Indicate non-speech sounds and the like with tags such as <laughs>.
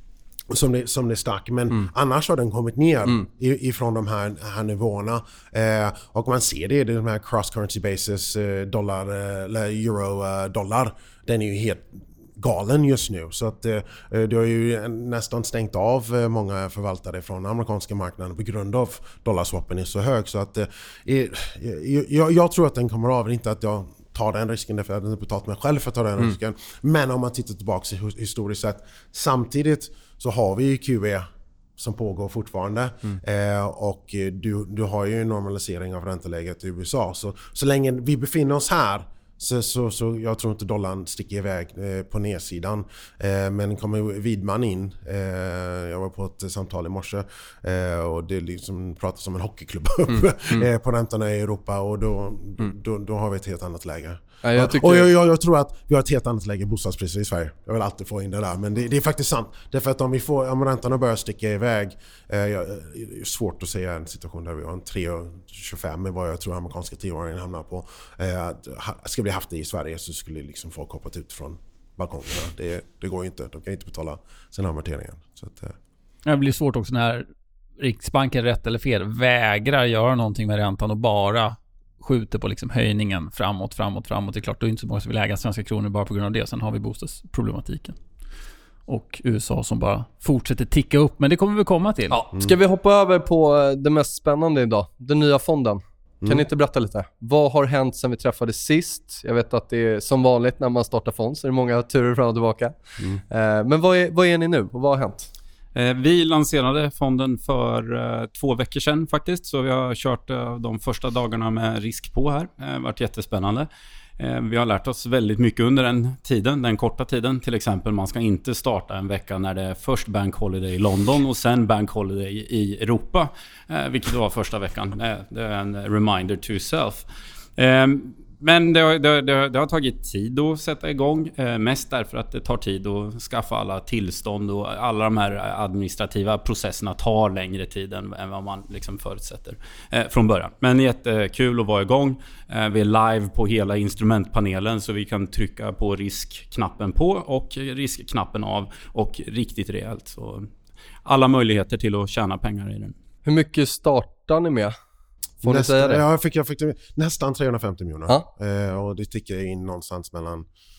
som det, som det stack. Men mm. annars har den kommit ner mm. ifrån de här, här nivåerna. Eh, och man ser det i de här cross currency basis eh, dollar, eh, eller euro eh, dollar. Den är ju helt galen just nu. Så att eh, det har ju nästan stängt av eh, många förvaltare från amerikanska marknaden på grund av dollarswappen är så hög. Så att eh, jag, jag, tror att den kommer av. Inte att jag tar den risken därför att jag inte betalt mig själv för att ta den mm. risken. Men om man tittar tillbaka historiskt sett. Samtidigt så har vi ju QE som pågår fortfarande. Mm. Eh, och du, du har ju en normalisering av ränteläget i USA. Så, så länge vi befinner oss här så, så, så jag tror inte dollarn sticker iväg eh, på nedsidan. Eh, men kommer Widman in, eh, jag var på ett samtal i morse eh, och det liksom pratas om en hockeyklubb mm. mm. <laughs> Eh, på räntorna i Europa och då, mm. då, då, har vi ett helt annat läge. Ja, jag tycker... Och jag, jag, jag, tror att vi har ett helt annat läge i bostadspriser i Sverige. Jag vill alltid få in det där. Men det, det är faktiskt sant. Därför att om, vi får, om räntorna börjar sticka iväg. Eh, det är svårt att säga en situation där vi har en 3,25 med vad jag tror amerikanska tioåringen hamnar på. Eh, ska vi haft det i Sverige så skulle liksom folk hoppat ut från balkongerna. Det, det går ju inte. De kan inte betala sina amorteringar. Så att, eh. Det blir svårt också när Riksbanken, rätt eller fel, vägrar göra någonting med räntan och bara skjuter på liksom höjningen framåt, framåt, framåt. Det är klart, då är inte så många som vill äga svenska kronor bara på grund av det. Sen har vi bostadsproblematiken. Och USA som bara fortsätter ticka upp, men det kommer vi komma till. Ja. Ska vi hoppa över på eh, det mest spännande idag? Den nya fonden. Kan mm. ni inte berätta lite? Vad har hänt sen vi träffades sist? Jag vet att det är som vanligt när man startar fond så är det många turer fram och tillbaka. Mm. Eh, men vad är, vad är ni nu och vad har hänt? Eh, vi lanserade fonden för eh, två veckor sedan faktiskt, så vi har kört eh, de första dagarna med risk på här. Det har varit jättespännande. Vi har lärt oss väldigt mycket under den tiden, den korta tiden. Till exempel, man ska inte starta en vecka när det är först Bank Holiday i London och sen Bank Holiday i Europa. Vilket var första veckan. Det är en reminder to self. Men det har, det, det, det har, tagit tid att sätta igång. Eh, mest därför att det tar tid att skaffa alla tillstånd och alla de här administrativa processerna tar längre tid än, än vad man liksom förutsätter eh, från början. Men jättekul att vara igång. Eh, vi är live på hela instrumentpanelen så vi kan trycka på riskknappen på och riskknappen av och riktigt rejält. Så alla möjligheter till att tjäna pengar i den. Hur mycket startar ni med? Får nästan, säga det? Ja, jag fick, jag fick nästan 350 miljoner. Ja. Eh, och det tickar in någonstans mellan